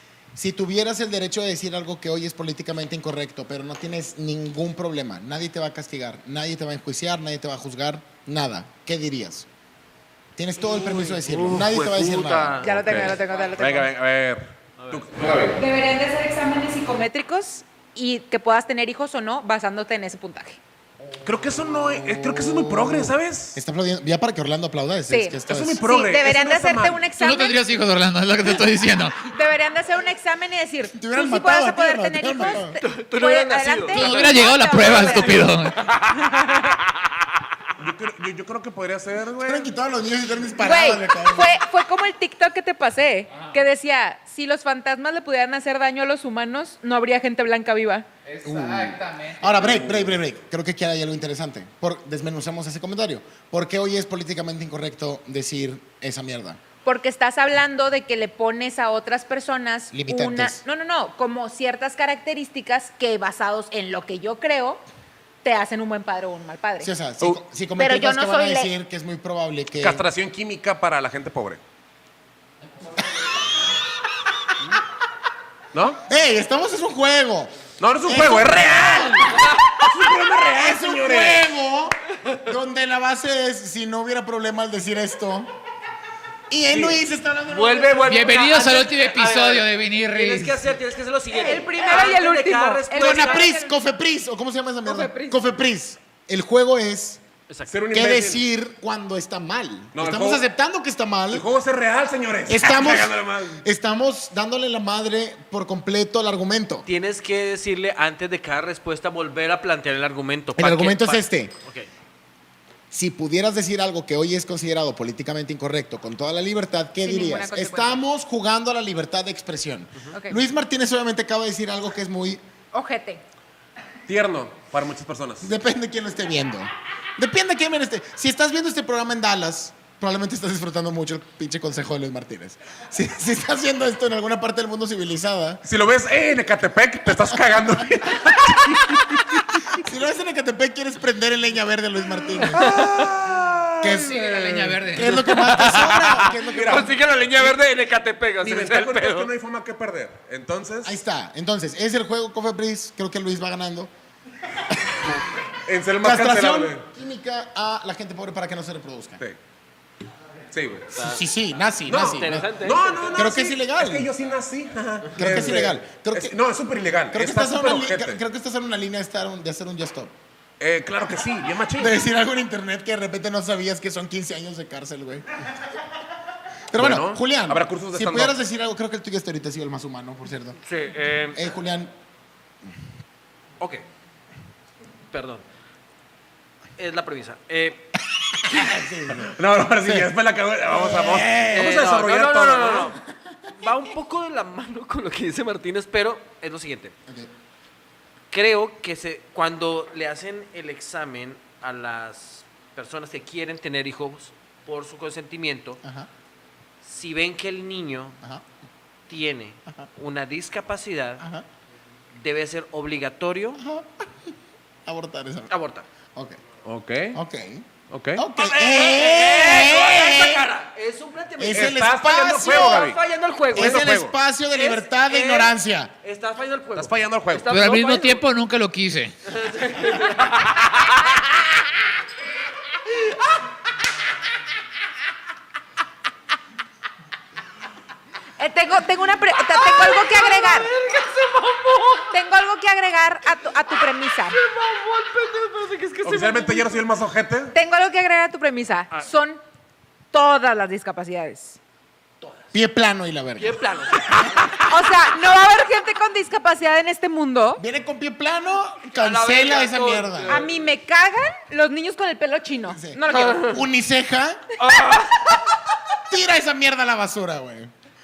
Si tuvieras el derecho de decir algo que hoy es políticamente incorrecto, pero no tienes ningún problema, nadie te va a castigar, nadie te va a enjuiciar, nadie te va a juzgar, nada, ¿qué dirías? Tienes todo el permiso de decirlo, Uf, nadie te va a decir jueputa. nada. Ya lo tengo, Ok. ya lo tengo, ya lo tengo. Venga, venga, a ver. Tú- Deberían de hacer exámenes psicométricos y que puedas tener hijos o no basándote en ese puntaje. Creo que eso no es, creo que eso es muy progre, ¿sabes? Está aplaudiendo, ya para que Orlando aplauda, es, Sí. es que esto Eso es- me pro- Progre, sí, eso deberían no de está hacerte mal. un Tú no examen. tendrías hijos, Orlando, es lo que te estoy diciendo. Deberían de hacer un examen y decir, tú hubieran sí matado puedes a ti, poder Orlando, tener te hijos. hubieran matado. Tú te- no puedes- hubieras nacido. adelante, No y hubiera llegado la te vas a prueba, operar. estúpido. Yo creo, yo- yo creo que podría ser, güey. Hubieran quitado a los niños y hubieran disparado en Güey, la cabeza. fue, fue como el TikTok que te pasé, que decía, si los fantasmas le pudieran hacer daño a los humanos, no habría gente blanca viva. Exactamente. Ahora, break, break, break, break. Creo que aquí hay algo interesante. Por, desmenuzamos ese comentario. ¿Por qué hoy es políticamente incorrecto decir esa mierda? Porque estás hablando de que le pones a otras personas Limitantes. una. No, no, no. Como ciertas características que basados en lo que yo creo, te hacen un buen padre o un mal padre. Sí, o sea, si, Uh. co- si comentas yo no que van a soy le- decir que es muy probable que... Castración química para la gente pobre. ¿No? ¡Ey! Estamos es un juego. No, no es un juego, es real. es un problema real, Es un señores. juego donde la base es si no hubiera problema al decir esto. Y él Luis está hablando de- Vuelve, vuelve. Bienvenidos al Antes- último a ver, a ver, episodio de Vinny Tienes Reels. que hacer, tienes que hacer lo siguiente. El primero y el Antes de cada último. respuesta- El- Conapris, Cofepris, o cómo se llama esa mierda. Cofepris. Cofepris. El juego es Exacto. Ser un qué imbécil. decir cuando está mal. No, el Estamos juego- aceptando que está El mal. juego es real, señores. Estamos, Cagándole mal. estamos dándole la madre por completo al argumento. Tienes que decirle antes de cada respuesta volver a plantear el argumento. El Pa' que- argumento es pa- este. Ok. Si pudieras decir algo que hoy es considerado políticamente incorrecto con toda la libertad, ¿qué Sin ninguna dirías? consecuencia. Estamos jugando a la libertad de expresión. Ok. Luis Martínez obviamente acaba de decir algo que es muy... Ojete. Tierno para muchas personas. Depende de quién lo esté viendo. Depende de quién lo esté... Si estás viendo este programa en Dallas, probablemente estás disfrutando mucho el pinche consejo de Luis Martínez. Si, si estás viendo esto en alguna parte del mundo civilizada, Si lo ves, eh, en Ecatepec, te estás cagando. si lo ves en Ecatepec, quieres prender en leña verde a Luis Martínez. ¿Qué es, Sigue la leña qué es verde. lo que más te sobra? ¿Qué es lo que más- Consigue la leña verde en Ecatepec. o Mi sea, es ventaja el con esto es pedo. que no hay forma que perder. Entonces, Ahí está. Entonces, es el juego Cofepris. Creo que Luis va ganando. en ser el más Castración cancelable. química a la gente pobre para que no se reproduzca. Sí. Sí, güey. Sí, sí, sí, nazi, No, nazi. interesante. No, no, no. Creo que sí. es ilegal. Es que yo sí nací. Ajá. Creo que es Este, ilegal. Creo es- que- no, es súper ilegal. Creo que, Está estás en una súper li- ojete. cre- creo que estás en una línea de, estar un- de hacer un just stop. Eh, claro que sí, bien machín. De decir algo en internet que de repente no sabías que son 15 años de cárcel, güey. Pero bueno, Bueno, Julián, habrá cursos de si stand-up. pudieras decir algo, creo que el tuyo hasta ahorita ha sido el más humano, por cierto. Sí, eh, Eh, Julián, ok. Perdón. Es la premisa. Eh, No, no, pero sí, después la cago. Vamos a, vamos, vamos Eh, a no, desarrollar no, no, todo. no, no, no. Va un poco de la mano con lo que dice Martínez, pero es lo siguiente. Creo que se, cuando le hacen el examen a las personas que quieren tener hijos por su consentimiento, ajá, si ven que el niño ajá, tiene una discapacidad, ajá, debe ser obligatorio abortar esa. abortar. ¡Eh, Ok, Ok. ok. Ok. ¡Eh! Es un plan Es el Estás fallando el espacio. juego, Gaby. Estás fallando el juego. Es Bueno, el juego. espacio de Es- libertad de es- ignorancia. Estás fallando el juego. Estás fallando al juego. Estás- Pero al no mismo fallo. tiempo nunca lo quise. Eh, tengo, tengo una pre- te- tengo algo que agregar. Tengo algo que agregar a tu, a tu premisa. Oficialmente yo no soy el más ojete. Tengo algo que agregar a tu premisa. Son todas las discapacidades. Pie plano y la verga. Bien plano. O sea, no va a haber gente con discapacidad en este mundo. Viene con pie plano, la cancela verga, esa con- mierda. A mí me cagan los niños con el pelo chino. Sí. No lo quiero. Uniceja. Tira esa mierda a la basura, güey.